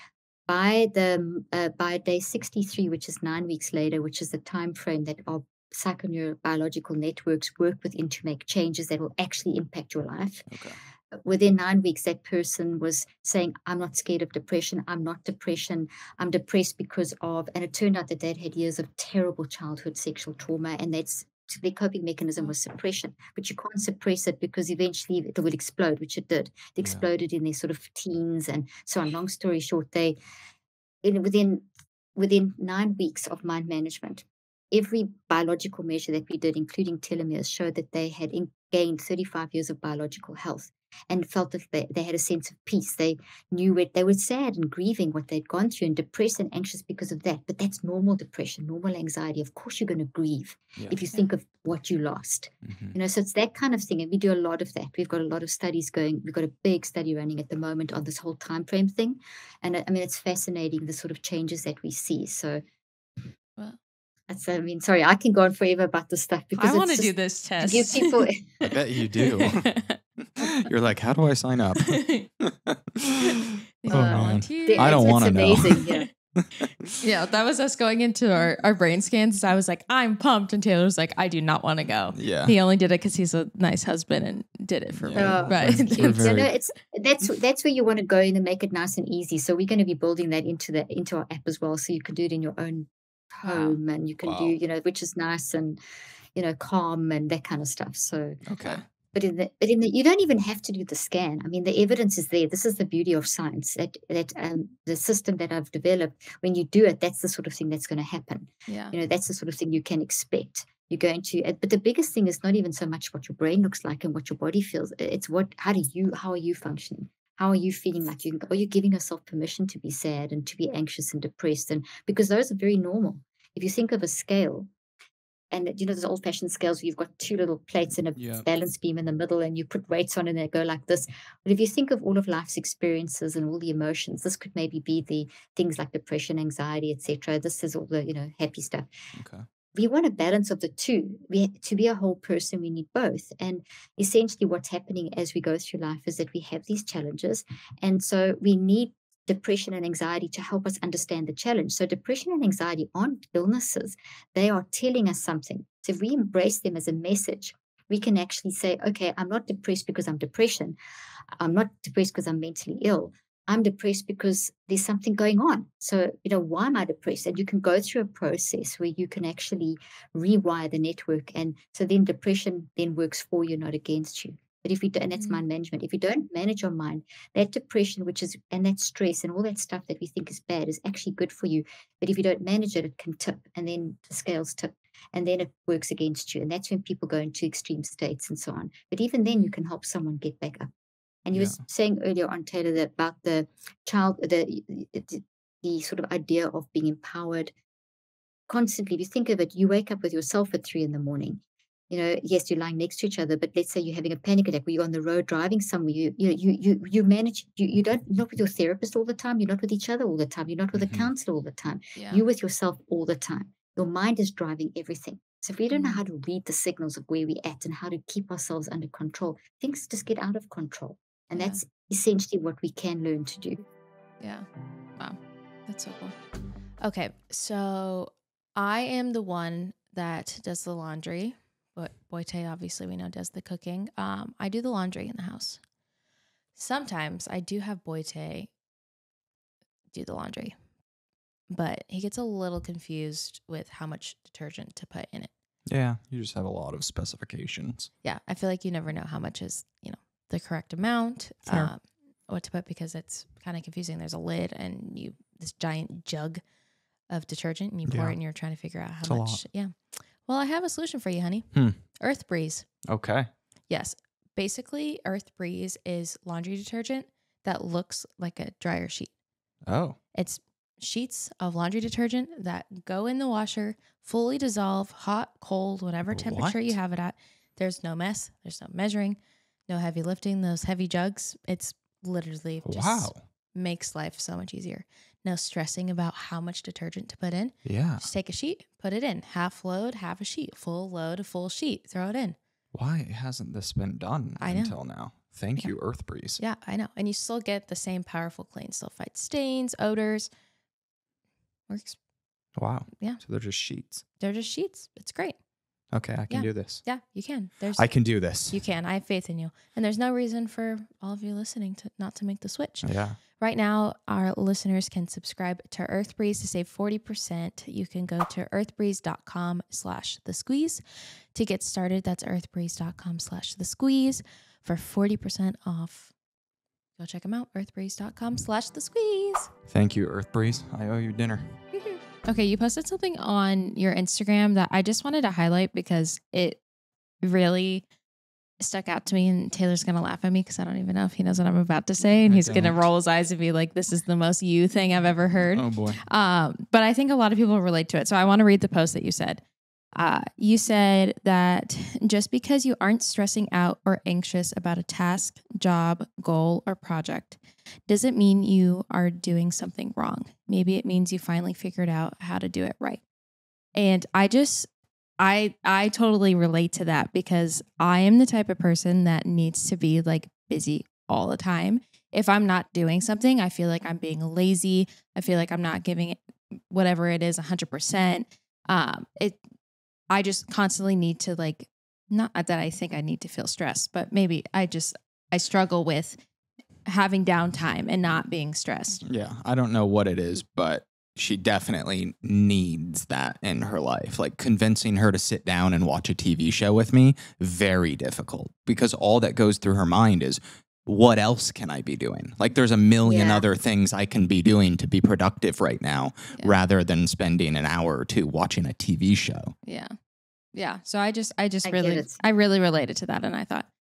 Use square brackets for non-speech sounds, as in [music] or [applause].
by the uh, by day 63 which is nine weeks later which is the time frame that our psychoneurobiological networks work within to make changes that will actually impact your life Okay. within nine weeks that person was saying i'm not scared of depression i'm not depression i'm depressed because of and it turned out that they'd had years of terrible childhood sexual trauma and that's their coping mechanism mm. was suppression but you can't suppress it because eventually it would explode which it did. It Yeah. exploded in their sort of teens and so on. Long story short they in within within nine weeks of mind management every biological measure that we did including telomeres showed that they had in, gained 35 years of biological health and felt that they, they had a sense of peace. They knew it. They were sad and grieving what they'd gone through and depressed and anxious because of that. But that's normal depression, normal anxiety. Of course, you're going to grieve Yeah. if you think of what you lost. Mhm. You know, so it's that kind of thing, and we do a lot of that. We've got a lot of studies going. We've got a big study running at the moment on this whole time frame thing, and I I mean, it's fascinating the sort of changes that we see. So, Well- that's. I mean, sorry, I can go on forever about this stuff because I want to do just this to test. give people. [laughs] I bet you do. [laughs] [laughs] You're like, how do I sign up? [laughs] [laughs] oh Uh, man. I don't it's- want to know. amazing, yeah. [laughs] Yeah, that was us going into our, our brain scans. I was like, I'm pumped. And Taylor was like, I do not want to go. yeah. He only did it because he's a nice husband and did it for me. Yeah. Oh, But We're So no, it's that's that's where you want to go and make it nice and easy. So we're going to be building that into the into our app as well, so you can do it in your own Wow. home, and you can Wow. do you know which is nice and you know calm and that kind of stuff. So, Okay. But in the but in the you don't even have to do the scan. I mean, the evidence is there. This is the beauty of science. That that um, the system that I've developed, when you do it, that's the sort of thing that's going to happen. yeah. You know, that's the sort of thing you can expect. You're going to, uh, but the biggest thing is not even so much what your brain looks like and what your body feels. It's what, how do you, how are you functioning? How are you feeling like you, are you giving yourself permission to be sad and to be anxious and depressed? And because those are very normal. If you think of a scale, and you know, those old fashioned scales where you've got two little plates and a Yeah. balance beam in the middle, and you put weights on and they go like this. But if you think of all of life's experiences and all the emotions, this could maybe be the things like depression, anxiety, etc. This is all the, you know, happy stuff Okay. we want a balance of the two. We to be a whole person, we need both. And essentially, what's happening as we go through life is that we have these challenges, and so we need depression and anxiety to help us understand the challenge. So, depression and anxiety aren't illnesses; they are telling us something. So, if we embrace them as a message, we can actually say, "Okay, I'm not depressed because I'm depression. I'm not depressed because I'm mentally ill." I'm depressed because there's something going on. So, you know, why am I depressed? And you can go through a process where you can actually rewire the network. And so then depression then works for you, not against you. But if you don't, and that's Mm. mind management, if you don't manage your mind, that depression, which is, and that stress and all that stuff that we think is bad is actually good for you. But if you don't manage it, it can tip and then the scales tip and then it works against you. And that's when people go into extreme states and so on. But even then, you can help someone get back up. And you Yeah. were saying earlier on, Taylor, that about the child, the, the the sort of idea of being empowered constantly. If you think of it, you wake up with yourself at three in the morning. You know, yes, you're lying next to each other, but let's say you're having a panic attack where you're on the road driving somewhere. You you you you you manage. You you don't you're not with your therapist all the time. You're not with each other all the time. You're not with Mhm. a counselor all the time. Yeah. You're with yourself all the time. Your mind is driving everything. So if we don't know Mhm. how to read the signals of where we're at and how to keep ourselves under control, things just get out of control. And Yeah. that's essentially what we can learn to do. Yeah. Wow. That's so cool. Okay. So I am the one that does the laundry, but Boite obviously we know does the cooking. Um, I do the laundry in the house. Sometimes I do have Boite do the laundry, but he gets a little confused with how much detergent to put in it. Yeah. You just have a lot of specifications. Yeah, I feel like you never know how much is, you know, the correct amount, um, what to put because it's kind of confusing. There's a lid and you this giant jug of detergent and you pour Yeah. it and you're trying to figure out how It's much. Yeah. Well, I have a solution for you, honey. Hmm. Earth Breeze. Okay. Yes. Basically, Earth Breeze is laundry detergent that looks like a dryer sheet. Oh. It's sheets of laundry detergent that go in the washer, fully dissolve, hot, cold, whatever temperature you have it at. There's no mess, there's no measuring, no heavy lifting, those heavy jugs. It's literally just Wow. makes life so much easier. No stressing about how much detergent to put in. Yeah. Just take a sheet, put it in. Half load, half a sheet. Full load, a full sheet. Throw it in. Why hasn't this been done until now? Thank Yeah. you, Earth Breeze. Yeah, I know. And you still get the same powerful clean. Still fight stains, odors. Works. Wow. Yeah. So they're just sheets. They're just sheets. It's great. Okay, I can Yeah. do this. Yeah, you can. There's I can do this. you can. I have faith in you. And there's no reason for all of you listening to not to make the switch. yeah. Right now, our listeners can subscribe to Earth Breeze to save 40%. You can go to earthbreeze.com slash the squeeze to get started. That's earthbreeze.com slash the squeeze for 40% off. Go check them out, earthbreeze.com slash the squeeze. Thank you, Earth Breeze. I owe you dinner. [laughs] Okay, you posted something on your Instagram that I just wanted to highlight because it really stuck out to me, and Taylor's gonna laugh at me because I don't even know if he knows what I'm about to say, and I he's gonna roll his eyes and be like, "This is the most you thing I've ever heard." Oh boy. Um, but I think a lot of people relate to it. So I want to read the post that you said. Uh, you said that just because you aren't stressing out or anxious about a task, job, goal, or project doesn't mean you are doing something wrong. Maybe it means you finally figured out how to do it right. And I just I I totally relate to that because I am the type of person that needs to be like busy all the time. If I'm not doing something, I feel like I'm being lazy. I feel like I'm not giving it whatever it is 100%. Um it I just constantly need to like not that I think I need to feel stressed, but maybe I just I struggle with having downtime and not being stressed. Yeah, I don't know what it is, but she definitely needs that in her life. Like convincing her to sit down and watch a TV show with me, very difficult because all that goes through her mind is what else can I be doing? Like there's a million Yeah. other things I can be doing to be productive right now Yeah. rather than spending an hour or two watching a TV show. Yeah. Yeah. So I just I just I really. I really related to that and I thought